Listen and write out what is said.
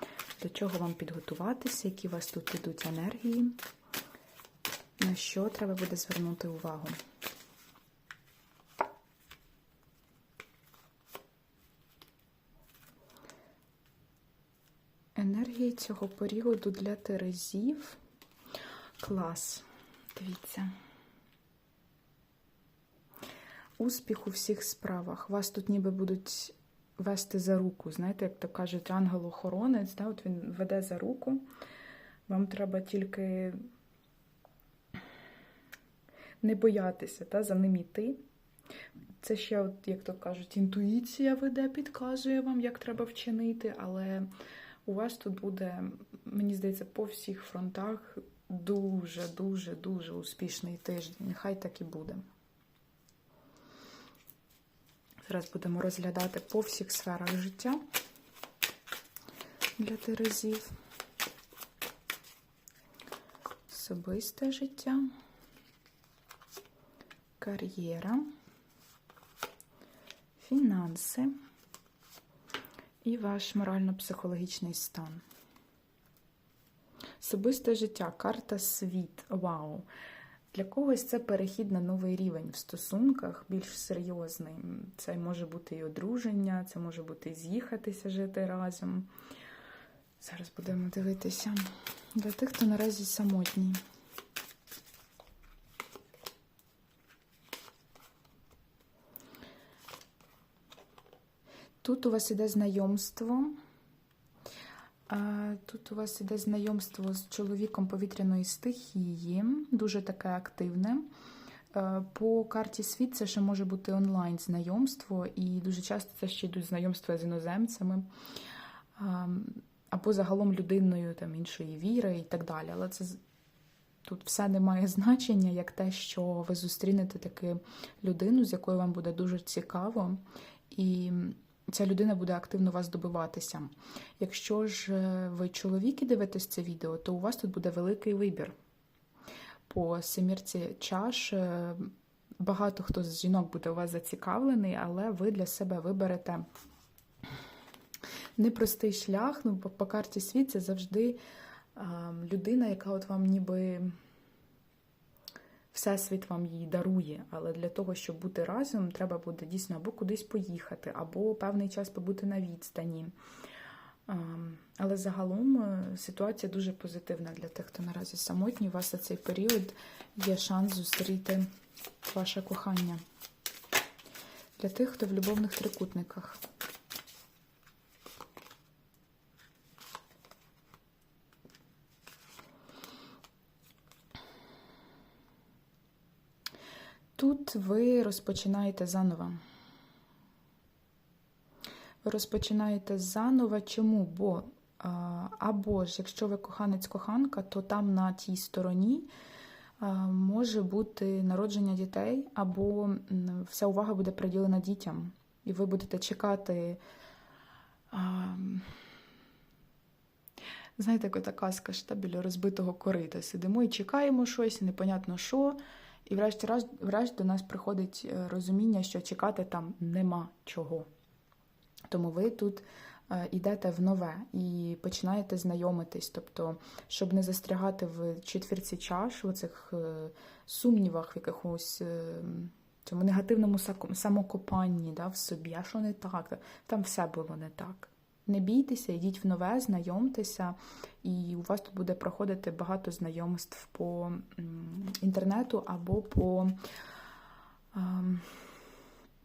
До чого вам підготуватися, які у вас тут ідуть енергії, на що треба буде звернути увагу. Енергії цього періоду для терезів. Клас. Дивіться. Успіх у всіх справах. Вас тут ніби будуть вести за руку. Знаєте, як то кажуть, ангел-охоронець, да? от він веде за руку. Вам треба тільки не боятися та, за ним йти. Це ще, от, як то кажуть, інтуїція веде, підказує вам, як треба вчинити, але у вас тут буде, мені здається, по всіх фронтах дуже, дуже, дуже успішний тиждень. Нехай так і буде. Зараз будемо розглядати по всіх сферах життя для терезів. Особисте життя, кар'єра, фінанси і ваш морально-психологічний стан. Особисте життя, карта світ. Вау! Для когось це перехід на новий рівень в стосунках, більш серйозний. Це може бути і одруження, це може бути і з'їхатися жити разом. Зараз будемо дивитися. Для тих, хто наразі самотній. Тут у вас іде знайомство. Тут у вас іде знайомство з чоловіком повітряної стихії, дуже таке активне. По карті світ це ще може бути онлайн знайомство, і дуже часто це ще йдуть знайомства з іноземцями, або загалом людиною там, іншої віри і так далі. Але це тут все не має значення, як те, що ви зустрінете таку людину, з якою вам буде дуже цікаво. І Ця людина буде активно вас добиватися. Якщо ж ви чоловік і дивитесь це відео, то у вас тут буде великий вибір. По семірці чаш багато хто з жінок буде у вас зацікавлений, але ви для себе виберете непростий шлях. Ну, по карті світ це завжди людина, яка от вам ніби. Всесвіт вам її дарує, але для того, щоб бути разом, треба буде дійсно або кудись поїхати, або певний час побути на відстані. Але загалом ситуація дуже позитивна для тих, хто наразі самотній. У вас за цей період є шанс зустріти ваше кохання. Для тих, хто в любовних трикутниках. Тут ви розпочинаєте заново. Ви розпочинаєте заново. Чому? Бо або ж, якщо ви коханець-коханка, то там на тій стороні може бути народження дітей, або вся увага буде приділена дітям. І ви будете чекати. Знаєте, та казка ж біля розбитого корита. Сидимо і чекаємо щось, непонятно що. І врешті-решт врешті до нас приходить розуміння, що чекати там нема чого. Тому ви тут йдете в нове і починаєте знайомитись. Тобто, щоб не застрягати в четвірці чаш, в цих сумнівах, в якихось цьому негативному самокопанні да, в собі, а що не так, там все було не так. Не бійтеся, йдіть в нове, знайомтеся, і у вас тут буде проходити багато знайомств по інтернету або по